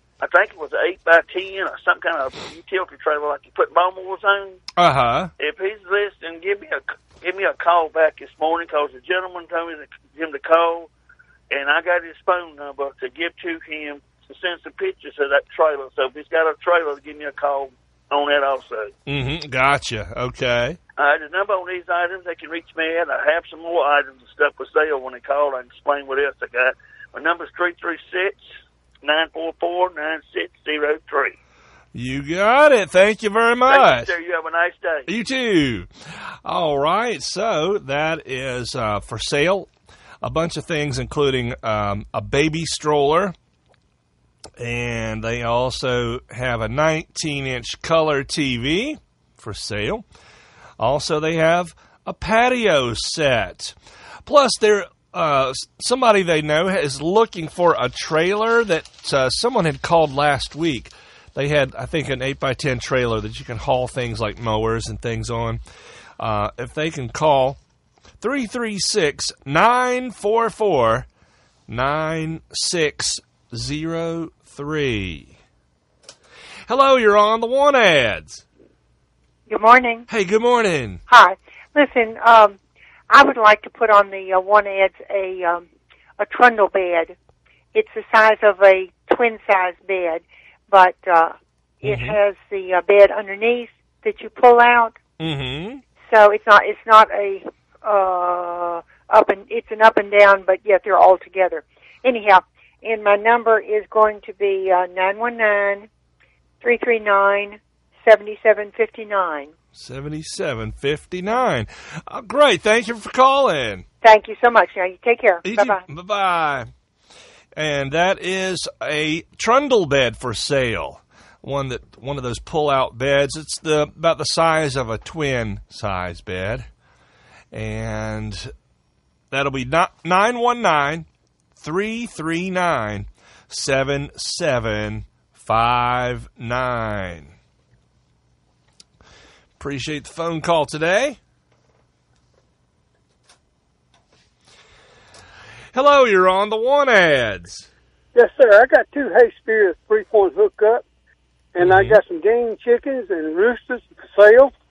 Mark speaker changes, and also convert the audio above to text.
Speaker 1: I think it was an eight by ten or some kind of utility trailer like you put lawnmowers on
Speaker 2: Uh huh.
Speaker 1: if he's listening, give me a give me a call back this morning 'cause the gentleman told me to, him to call, and I got his phone number to give to him to send some pictures of that trailer. So if he's got a trailer, give me a call on that also.
Speaker 2: Mm-hmm. Gotcha. Okay.
Speaker 1: Uh, the number on these items they can reach me at. I have some more items and stuff for sale when they call. I can explain what else I got. My number's three three six nine four four nine six zero three.
Speaker 2: You got it. Thank you very
Speaker 1: Thank
Speaker 2: much.
Speaker 1: you, sir. You have a nice day.
Speaker 2: You too. All right. So that is uh, for sale. A bunch of things, including um, a baby stroller. And they also have a 19 inch color TV for sale. Also, they have a patio set. Plus, they're uh, somebody they know is looking for a trailer that uh, someone had called last week. They had, I think, an 8 by 10 trailer that you can haul things like mowers and things on. Uh, if they can call 336 944 9603. Hello, you're on the want ads.
Speaker 3: Good morning.
Speaker 2: Hey, good morning.
Speaker 3: Hi. Listen, um, I would like to put on the uh, want ads a um, a trundle bed. It's the size of a twin size bed, but uh, it
Speaker 2: Mhm.
Speaker 3: has the uh, bed underneath that you pull out,
Speaker 2: Mm-hmm.
Speaker 3: So it's not it's not a uh, up and it's an up and down, but yet they're all together. Anyhow, and my number is going to be uh, nine one nine three three nine seventy seven fifty nine.
Speaker 2: 7759. Uh, great. Thank you for calling.
Speaker 3: Thank you so much. Now you take care. Bye-bye.
Speaker 2: Bye-bye. And that is a trundle bed for sale. One that one of those pull-out beds. It's the about the size of a twin size bed. And that'll be not 919 339 7759. Appreciate the phone call today. Hello, you're on the want ads.
Speaker 4: Yes, sir. I got two hay spears, three point hookup, and I got some game chickens and roosters for sale.